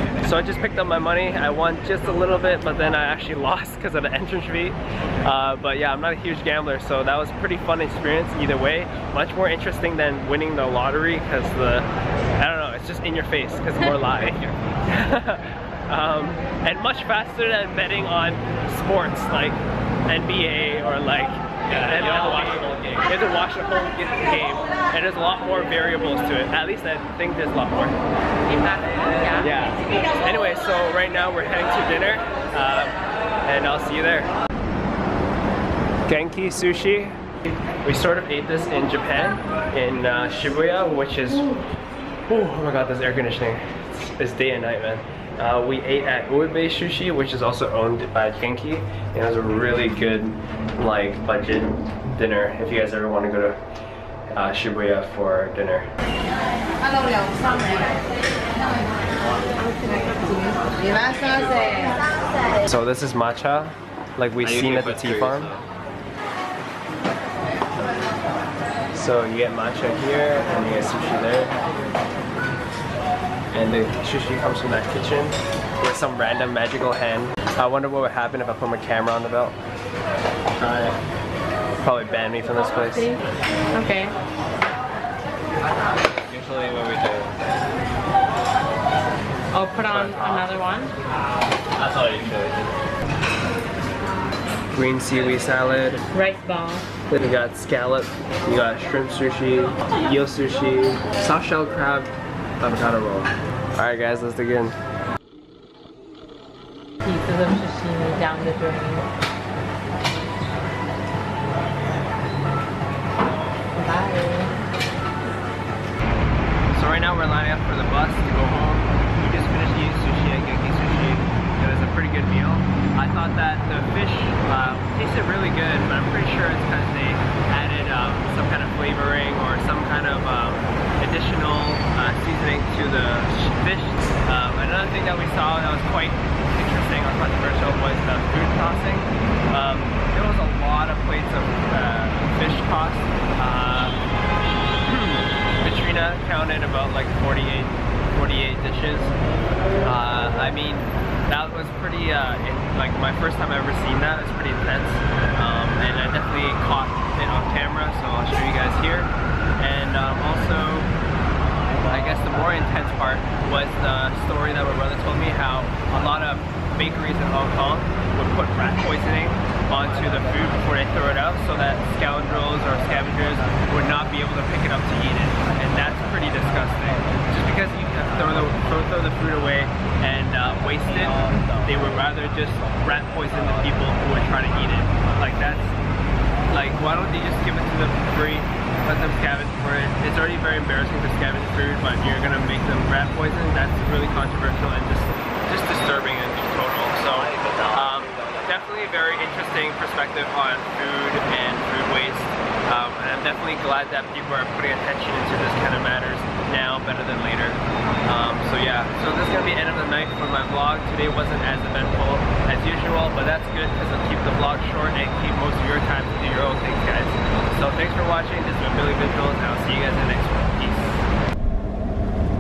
So I just picked up my money. I won just a little bit, but then I actually lost because of the entrance fee. Uh, but yeah, I'm not a huge gambler, so that was a pretty fun experience either way. Much more interesting than winning the lottery because the, I don't know, it's just in your face because more live. um, and much faster than betting on sports like NBA or like Yeah, you have to watch the whole game. You have to watch the whole game, and there's a lot more variables to it. At least I think there's a lot more. Yeah. Yeah. Anyway, so right now we're heading to dinner, uh, and I'll see you there. Genki sushi. We sort of ate this in Japan, in uh, Shibuya, which is, oh my god, this air conditioning. It's, it's day and night, man. Uh, we ate at Uobei Sushi, which is also owned by Genki. and It was a really good, like, budget dinner if you guys ever want to go to uh, Shibuya for dinner. So this is matcha, like we've seen at the tea farm. So you get matcha here, and you get sushi there. And the sushi comes from that kitchen with some random magical hand. I wonder what would happen if I put my camera on the belt. Try it. Probably ban me from this place. Okay. Usually what we do. I'll put on another one. That's all you usually do. Green seaweed salad. Rice ball. Then you got scallop, you got shrimp sushi, eel sushi, soft shell crab, avocado roll. Alright guys, let's dig in. Pieces of sashimi down the drain. Bye. So right now we're lining up for the bus to go home. We just finished eating sushi at Genki Sushi. It was a pretty good meal. I thought that the fish uh, tasted really good, but I'm pretty sure it's because they added um, some kind of flavoring or some kind of um, additional uh, seasoning to the fish. Um, another thing that we saw that was quite interesting or controversial was the food tossing. Um, there was a lot of plates of uh, fish tossed. Uh, Katrina counted about like 48, 48 dishes. Uh, I mean, that was pretty, uh, like my first time ever seen that. It's pretty intense. Um, and I definitely caught it on camera, so I'll show you guys here. And um, also, I guess the more intense part was the story that my brother told me how a lot of bakeries in Hong Kong would put rat poisoning onto the food before they throw it out so that scoundrels or scavengers would not be able to pick it up to eat it. And that's pretty disgusting. Just because you throw the, throw, the food away and uh, waste it, they would rather just rat poison the people who would try to eat it. Like that's like why don't they just give it to them for free? Let them scavenge for it. It's already very embarrassing to scavenge food but you're gonna make them rat poison? That's really controversial and just just disturbing in total. So um, definitely a very interesting perspective on food and food waste um, and I'm definitely glad that people are putting attention into this kind of matters now better than later. Um, so yeah, so this is gonna be the end of the night for my vlog. Today wasn't as eventful as usual, but that's good because it'll keep the vlog short and keep most of your time to do your own things, guys. So thanks for watching. This has been Billy Visuals, and I'll see you